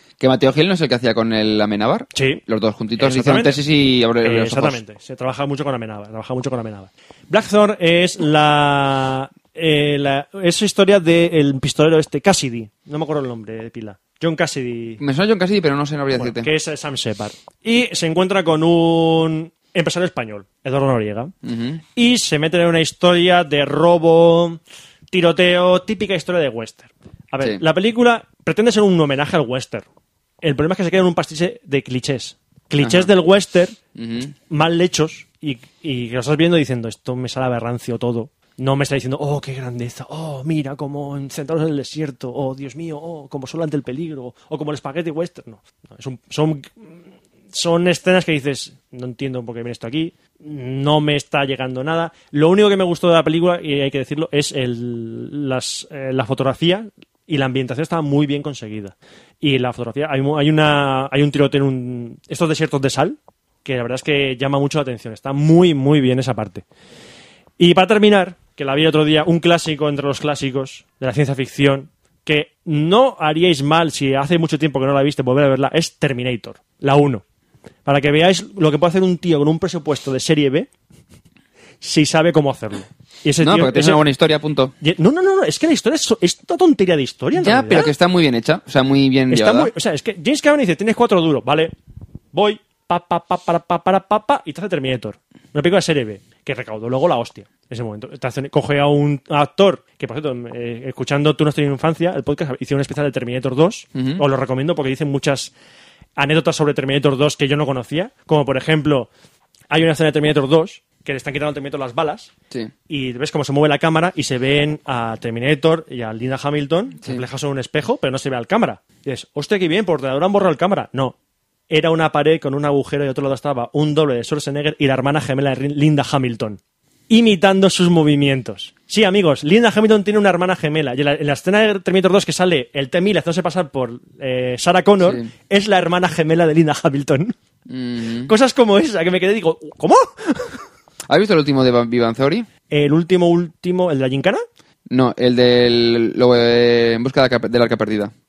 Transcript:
Que Mateo Gil no es el que hacía con el Amenábar. Sí. Los dos juntitos hicieron tesis y abre Eh, los ojos. Exactamente. Se trabaja mucho con Amenábar. Trabaja mucho con Amenábar. Blackthorn es la, eh, la- es historia del pistolero este Cassidy. No me acuerdo el nombre de pila. John Cassidy. Me suena John Cassidy, pero no sé, no habría Bueno, Mm, decirte. que es eh, Sam Shepard. Y se encuentra con un empresario español, Eduardo Noriega. Ujú. Y se meten en una historia de robo, tiroteo, típica historia de western. A ver, Sí. la película pretende ser un homenaje al western. El problema es que se queda en un pastiche de clichés. Clichés del western Ujú. mal hechos y, y que lo estás viendo diciendo, esto me sale aberrancio todo. No me está diciendo, oh, qué grandeza, oh, mira, como en Centauros del Desierto, oh, Dios mío, oh, como solo ante el peligro, o como el espagueti western. No, no, es un- son, son escenas que dices, no entiendo por qué viene esto aquí, no me está llegando nada. Lo único que me gustó de la película, y hay que decirlo, es el, las, eh, la fotografía y la ambientación está muy bien conseguida. Y la fotografía, hay, mu- hay, una, hay un tiroteo en un, estos desiertos de sal, que la verdad es que llama mucho la atención. Está muy, muy bien esa parte. Y para terminar, que la vi otro día, un clásico entre los clásicos de la ciencia ficción, que no haríais mal si hace mucho tiempo que no la viste, volver a verla, es Terminator, la 1. Para que veáis lo que puede hacer un tío con un presupuesto de serie B si sabe cómo hacerlo. Y ese No, tío- porque tienes ese- una buena historia, punto. Ye- No, no, no, no, es que la historia es, es una tontería de historia. en Ya, realidad. pero que está muy bien hecha. O sea, muy bien Está llevada. muy- o sea, es que James Cameron dice, tienes cuatro duros, vale, voy, pa, pa, pa, para, pa, para, pa, pa, y te hace Terminator. Una película de serie B, que recaudó luego la hostia. En ese momento. Te hace- coge a un actor, que por cierto, eh, escuchando Tú no estoy en infancia, el podcast, hice un especial de Terminator 2, os lo recomiendo porque dicen muchas anécdotas sobre Terminator 2 que yo no conocía, como por ejemplo, hay una escena de Terminator 2 que le están quitando al Terminator las balas Sí. y ves cómo se mueve la cámara y se ven a Terminator y a Linda Hamilton reflejados en un espejo, pero no se ve al cámara. Y dices, hostia, qué bien, porque ahora han borrado el cámara. No, era una pared con un agujero y otro lado estaba un doble de Schwarzenegger y la hermana gemela de Rin- Linda Hamilton, imitando sus movimientos. Sí, amigos, Linda Hamilton tiene una hermana gemela. Y en la, en la escena de Terminator 2 que sale el T-1000 haciéndose pasar por eh, Sarah Connor, Sí. es la hermana gemela de Linda Hamilton. Mm. Cosas como esa, que me quedé y digo, ¿cómo? ¿Has visto el último de Vivan Theory? El último, último, el de la gincana. No, el del lo, eh, en busca de la arca- del arca perdida.